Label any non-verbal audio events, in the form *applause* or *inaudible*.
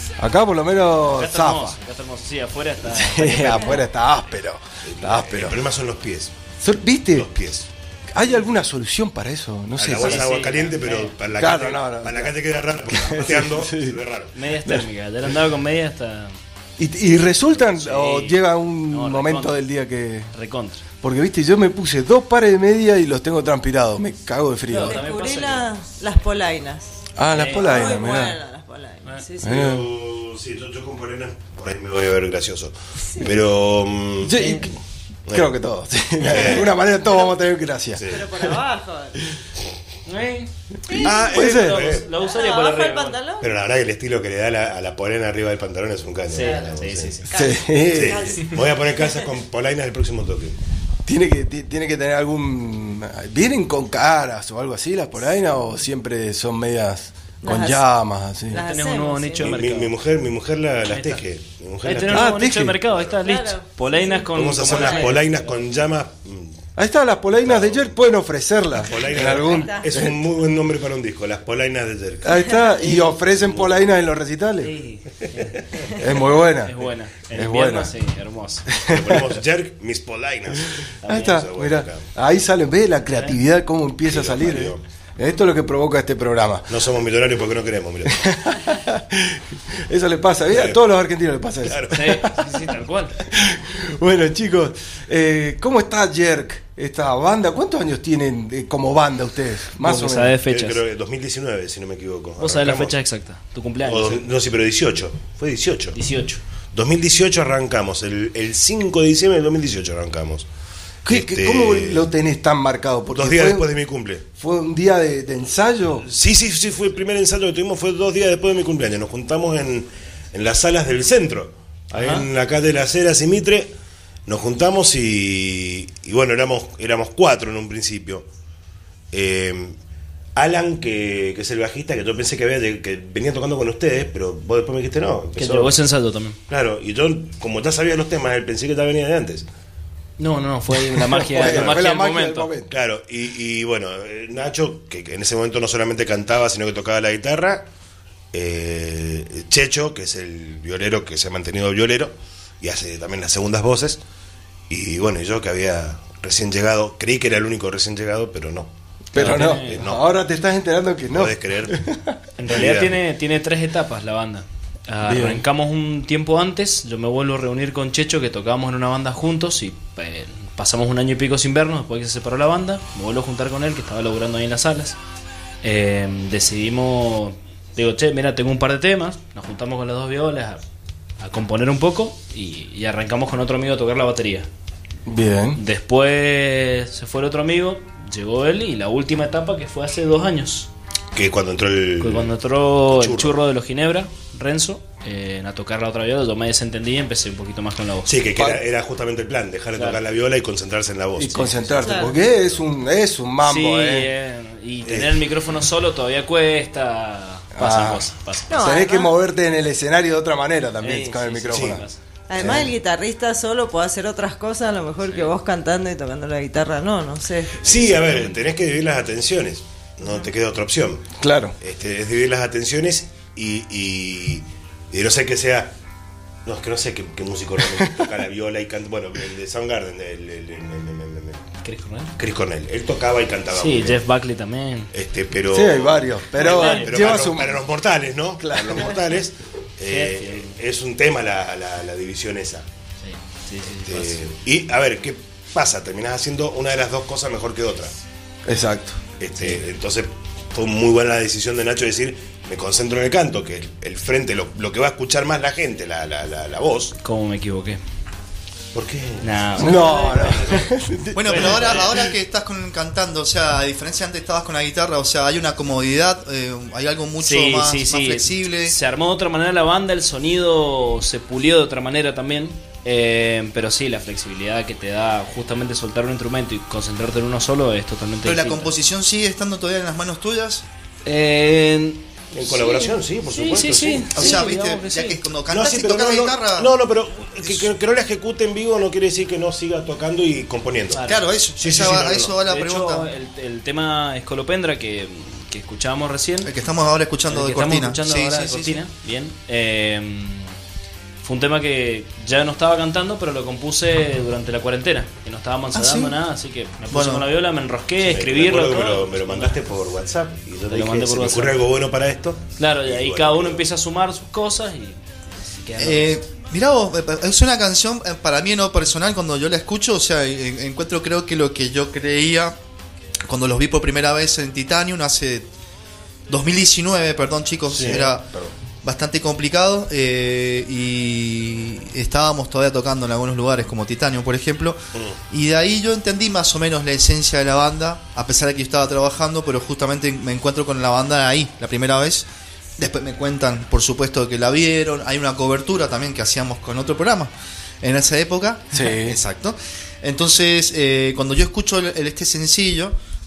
Acá por lo Acá menos está zafa. *laughs* hermoso, acá está hermoso. Sí, afuera está. Sí, afuera está áspero. Está El áspero. problema son los pies. Sol- ¿Viste? Los pies. ¿Hay alguna solución para eso? No sé. Ah, la bolsa de agua sí, caliente, sí. pero para la Claro, calle- no, no, para la calle queda raro, *laughs* porque está pateando, se ve raro. Medias térmicas. Te han dado con medias hasta ¿Y, y resultan o Sí. llega un No, momento recontra. del día que... recontra. Porque, viste, yo me puse dos pares de media y los tengo transpirados. Me cago de frío. No, también Descubrí pasa la- las polainas. ah, las Sí. polainas, Muy mirá. buenas las polainas. Ah. Sí, sí. Eh. Pero, sí, yo, yo con polena, por ahí me voy a ver gracioso. Pero. mm, Yo- y- Creo que todos. *laughs* sí. De alguna manera todos vamos a tener gracia. Sí. Pero por abajo. ¿Eh? Ah, Ah, puede eh, ser. pero- Los- los Por usaría por abajo el arriba. pantalón. Pero la verdad que el estilo que le da la- a la polena arriba del pantalón es un caño. Sí, digamos, sí, sí, sí. Sí. Sí. Voy a poner calzas con polainas el próximo toque. Tiene que, ti- tiene que tener algún. ¿Vienen con caras o algo así las polainas o siempre son medias con Las- llamas así? las- Tenés un nuevo Hacemos, nicho sí. de Mi, mi- mercado. mi mujer, mi mujer la- las Ahí está. teje. Mi mujer Ahí las tenés teje. un Ah, nuevo nicho teje. de mercado. Ahí está, Claro. listo. Polainas con. Vamos a como hacer las la- polainas con llamas. mm, Ahí está, las polainas de Jerk pueden ofrecerlas. polainas. en algún- Es un muy buen nombre para un disco, las polainas de Jerk. Ahí está, y ofrecen polainas en los recitales. Sí, Es muy buena. Es buena. En Es invierno, buena. sí, hermoso. Le ponemos Jerk, mis polainas. Ahí está, Eso, bueno, mirá. acá. Ahí sale, ve la creatividad, cómo empieza a Sí, salir. Mario. eh. Esto es lo que provoca este *laughs* programa. No somos millonarios porque no queremos, mirá. *laughs* Eso le pasa, mira, a todos los argentinos le pasa eso. Claro. Sí, sí, sí, tal cual. Bueno, chicos, eh, ¿cómo está Jerk, esta banda? ¿Cuántos años tienen eh, como banda ustedes? Más Vos o que menos. Yo sabés fechas. Creo que 2019, si no me equivoco. Vos sabés la Arrancamos. fecha exacta. Tu O cumpleaños. do- no, sí, pero 18. Fue 18. 18. 2018 arrancamos. El, el 5 de diciembre del 2018 arrancamos. ¿Qué- qué- Este, ¿Cómo lo tenés tan marcado? Porque Dos días fue, después de mi cumple. fue un día de, de ensayo. Sí, sí, sí, fue el primer ensayo que tuvimos, fue dos días después de mi cumpleaños. Nos juntamos en, en las salas del centro, ahí en la calle de las Heras y Mitre. Nos juntamos y, y bueno, éramos, éramos cuatro en un principio. Eh, Alan, que, que es el bajista, que yo pensé que, había, lleg- que venía tocando con ustedes, pero vos después me dijiste no. Que empezó- entregó ese ensayo también. Claro, y yo, como ya sabía los temas, él pensé que ya venía de antes. No, no, no, fue ahí la magia, Bueno, la fue magia, la del, magia del momento. momento. Claro, y, y bueno, eh, Nacho, que, que en ese momento no solamente cantaba, sino que tocaba la guitarra, eh, Checho, que es el violero que se ha mantenido violero, y hace también las segundas voces, y bueno, y yo que había recién llegado, creí que era el único recién llegado, pero no. Pero no, Claro, eh, no. ahora te estás enterando que no. Podés creer. En realidad tiene, tiene tres etapas la banda. Ah, Bien. Arrancamos un tiempo antes, yo me vuelvo a reunir con Checho, que tocábamos en una banda juntos y eh, pasamos un año y pico sin vernos, después que se separó la banda, me vuelvo a juntar con él, que estaba laburando ahí en las salas. Eh, decidimos, digo, che, mira, tengo un par de temas, nos juntamos con las dos violas a, a componer un poco y, y arrancamos con otro amigo a tocar la batería. Bien. Después se fue el otro amigo, llegó él y la última etapa que fue hace dos años. Que cuando entró el... Cu- *laughs* Pues Cuando entró el Churro. churro de los Ginebra, Renzo, eh, a tocar la otra viola, yo me desentendí y empecé un poquito más con la voz. Sí, que, que era, era justamente el plan, dejar de tocar la viola y concentrarse en la voz. Y concentrarte, Claro. porque es un, es un mambo, Sí, eh. eh, y tener el micrófono solo todavía cuesta. Pasan Ah. cosas, pasan. No, Tenés además- que moverte en el escenario de otra manera también Eh, con sí, el sí, micrófono. sí, pasa. Además, el guitarrista solo puede hacer otras cosas, a lo mejor que vos cantando y tocando la guitarra. No, no sé. Sí, a ver, tenés que dividir las atenciones, no te queda otra opción. Claro. Este, es dividir las atenciones y, y, y no sé que sea. No, es que no sé qué, qué músico realmente *laughs* toca la viola y canta. Bueno, el de Soundgarden, el, el, el- el- el- el- el- ¿Querés correr? Chris Cornell. Él tocaba y cantaba. muy Sí, bien. Jeff Buckley también. Este, pero, Sí, hay varios, pero, varios. pero lleva para, su... los, para los mortales, ¿no? Claro. Para los *laughs* mortales. eh, es un tema la, la, la división esa. Sí, sí, sí, Eh. Este, pasa. y a ver, ¿qué pasa? Terminás haciendo una de las dos cosas mejor que otra. Exacto. Este, entonces fue muy buena la decisión de Nacho decir, me concentro en el canto, que el, el frente, lo, lo que va a escuchar más la gente, la, la, la, la voz. ¿Cómo me equivoqué? ¿Por qué? Ah. Nah, No, no. Bueno, pero ahora, eh, ahora que estás con- cantando, o sea, a diferencia antes estabas con la guitarra, o sea, hay una comodidad, eh, hay algo mucho más, más flexible. Se armó de otra manera la banda, el sonido se pulió de otra manera también. Eh, pero sí, la flexibilidad que te da justamente soltar un instrumento y concentrarte en uno solo es totalmente Pero la distinto. composición sigue estando todavía en las manos tuyas. Eh, En colaboración, sí, por supuesto, Sí, sí. sí, O sí, sea, digamos viste, que ya sí. que cuando cantas sí, y tocas la no, guitarra. No, no, pero que, que- que no la ejecute en vivo no quiere decir que no siga tocando y componiendo. Claro. Claro, eso, Sí, esa sí, sí, va- no, a no, eso no. va la de hecho, pregunta. el, el tema Escolopendra que, que escuchábamos recién. el que estamos ahora escuchando el de que estamos Cortina. escuchando Sí, ahora sí, de sí, Cortina, bien. Eh, fue un tema que ya no estaba cantando, pero lo compuse durante la cuarentena. Que no estábamos Ah, encerrando ¿sí? nada, así que me puse Bueno. con la viola, me enrosqué, Me- me escribirlo. acuerdo que Me, todo. lo, me lo mandaste por WhatsApp y yo te, lo dije, mandé por ¿se me WhatsApp. ocurre algo bueno para esto? Claro, y ahí bueno, cada uno pero- empieza a sumar sus cosas y se queda loco. Eh, mirá vos, es una canción eh, para mí no personal cuando yo la escucho, o sea, en- encuentro creo que lo que yo creía cuando los vi por primera vez en Titanium hace 2019, perdón chicos, Sí, era perdón. bastante complicado eh, y estábamos todavía tocando en algunos lugares como Titanium por ejemplo y de ahí yo entendí más o menos la esencia de la banda, a pesar de que yo estaba trabajando, pero justamente me encuentro con la banda ahí la primera vez. Después me cuentan, por supuesto, que la vieron. Hay una cobertura también que hacíamos con otro programa en *laughs* esa época. Sí. Exacto. Entonces, eh, cuando yo escucho el- el- este sencillo,